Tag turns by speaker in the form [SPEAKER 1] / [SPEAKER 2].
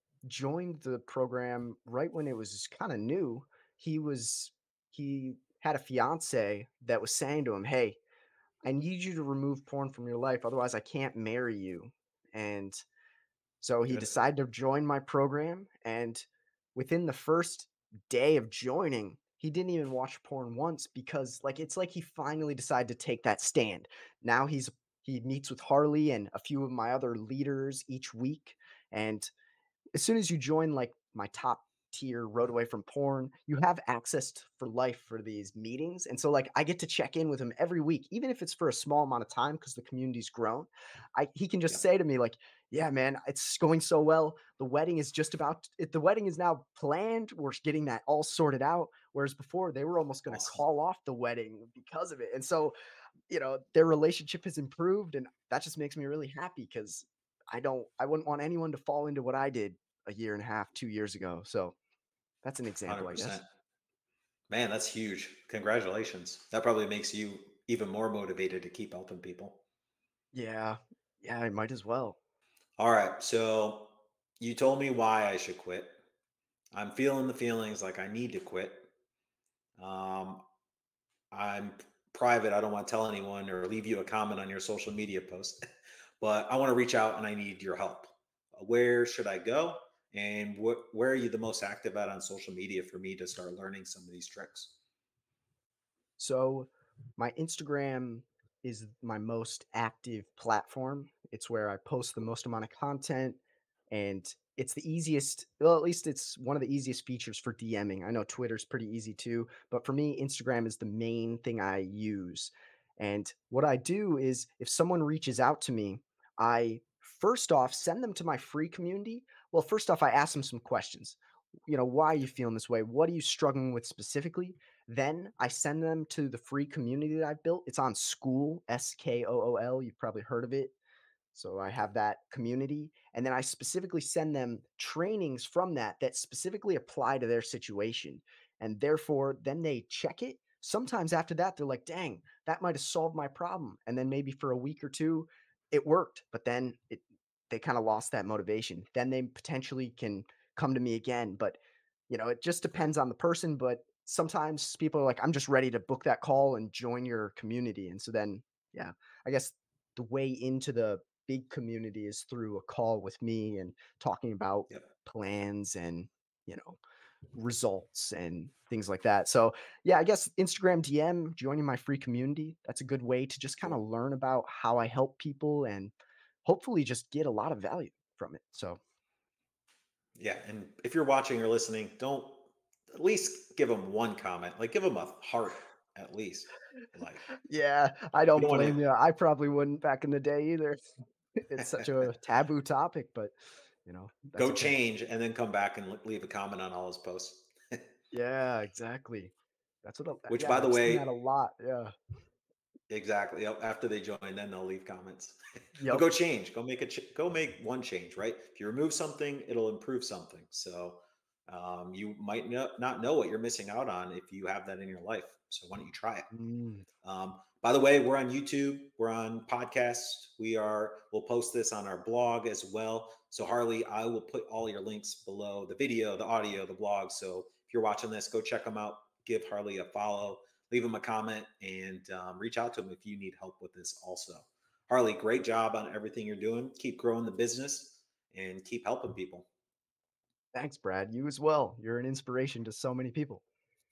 [SPEAKER 1] joined the program right when it was kinda new. He was he had a fiance that was saying to him, "Hey, I need you to remove porn from your life, otherwise I can't marry you." And So he
[SPEAKER 2] Good.
[SPEAKER 1] decided to join my program, and within the first day of joining, he didn't even watch porn once because like it's like he finally decided to take that stand. Now he's he meets with Harley and a few of my other leaders each week and as soon as you join like my top tier road away from porn you have access t- for life for these meetings and so like i get to check in with him every week even if it's for a small amount of time because the community's grown i he can
[SPEAKER 2] Yeah.
[SPEAKER 1] just say to me like yeah man it's going so well the wedding is just about it, the wedding is now planned we're getting that all sorted out whereas before they were almost going to
[SPEAKER 2] Awesome.
[SPEAKER 1] call off the wedding because of it and so you know their relationship has improved and that just makes me really happy because i don't i wouldn't want anyone to fall into what i did a year and a half, 2 years ago. So that's an example, I guess.
[SPEAKER 2] Man, that's huge. Congratulations. That probably makes you even more motivated to keep helping people.
[SPEAKER 1] Yeah. Yeah, I might as well.
[SPEAKER 2] All right. So you told me why I should quit. I'm feeling the feelings like I need to quit. Um, I'm private. I don't want to tell anyone or leave you a comment on your social media post, but I want to reach out and I need your help. Where should I go? And what, where are you the most active at on social media for me to start learning some of these tricks?
[SPEAKER 1] So my Instagram is my most active platform. It's where I post the most amount of content and it's the easiest well at least it's one of the easiest features for DMing. I know Twitter's pretty easy too, but for me Instagram is the main thing I use. And what I do is if someone reaches out to me, I first off send them to my free community. Well, first off I ask them some questions. You know, why are you feeling this way? What are you struggling with specifically? Then I send them to the free community that I've built. It's on Skool, S K O O L. You've probably heard of it. So I have that community. And then I specifically send them trainings from that that specifically apply to their situation. And therefore, then they check it. Sometimes after that, they're like, dang, that might have solved my problem. And then maybe for a week or two, it worked. But then it, they kind of lost that motivation. Then they potentially can come to me again. But, you know, it just depends on the person. But sometimes people are like, I'm just ready to book that call and join your community. And so then, yeah, I guess the way into the big community is through a call with me and talking about
[SPEAKER 2] Yep.
[SPEAKER 1] plans and you know results and things like that. So yeah, I guess Instagram DM, joining my free community, that's a good way to just kind of learn about how I help people and hopefully just get a lot of value from it. So
[SPEAKER 2] Yeah, and if you're watching or listening, don't at least give them one comment. Like give them a heart at least. Like
[SPEAKER 1] yeah, I don't
[SPEAKER 2] don't
[SPEAKER 1] blame you. I probably wouldn't back in the day either. It's such a taboo topic, but you know,
[SPEAKER 2] go
[SPEAKER 1] okay.
[SPEAKER 2] change and then come back and leave a comment on all his posts.
[SPEAKER 1] Yeah, exactly. That's what I
[SPEAKER 2] Which,
[SPEAKER 1] yeah,
[SPEAKER 2] by the
[SPEAKER 1] that a lot. Yeah.
[SPEAKER 2] Exactly. yep, After they join, then they'll leave comments.
[SPEAKER 1] Yep.
[SPEAKER 2] go change. Go make a ch- go make one change. Right. If you remove something, it'll improve something. So um, you might no- not know what you're missing out on if you have that in your life. So why don't you try it?
[SPEAKER 1] Mm,
[SPEAKER 2] Um, by the way, we're on YouTube, we're on podcast. We are, we'll post this on our blog as well. So, Harley, I will put all your links below the video, the audio, the blog. So, if you're watching this, go check them out, give Harley a follow, leave him a comment, and um, reach out to him if you need help with this also. Harley, great job on everything you're doing. Keep growing the business and keep helping people.
[SPEAKER 1] thanks, Brad. You as well. You're an inspiration to so many people.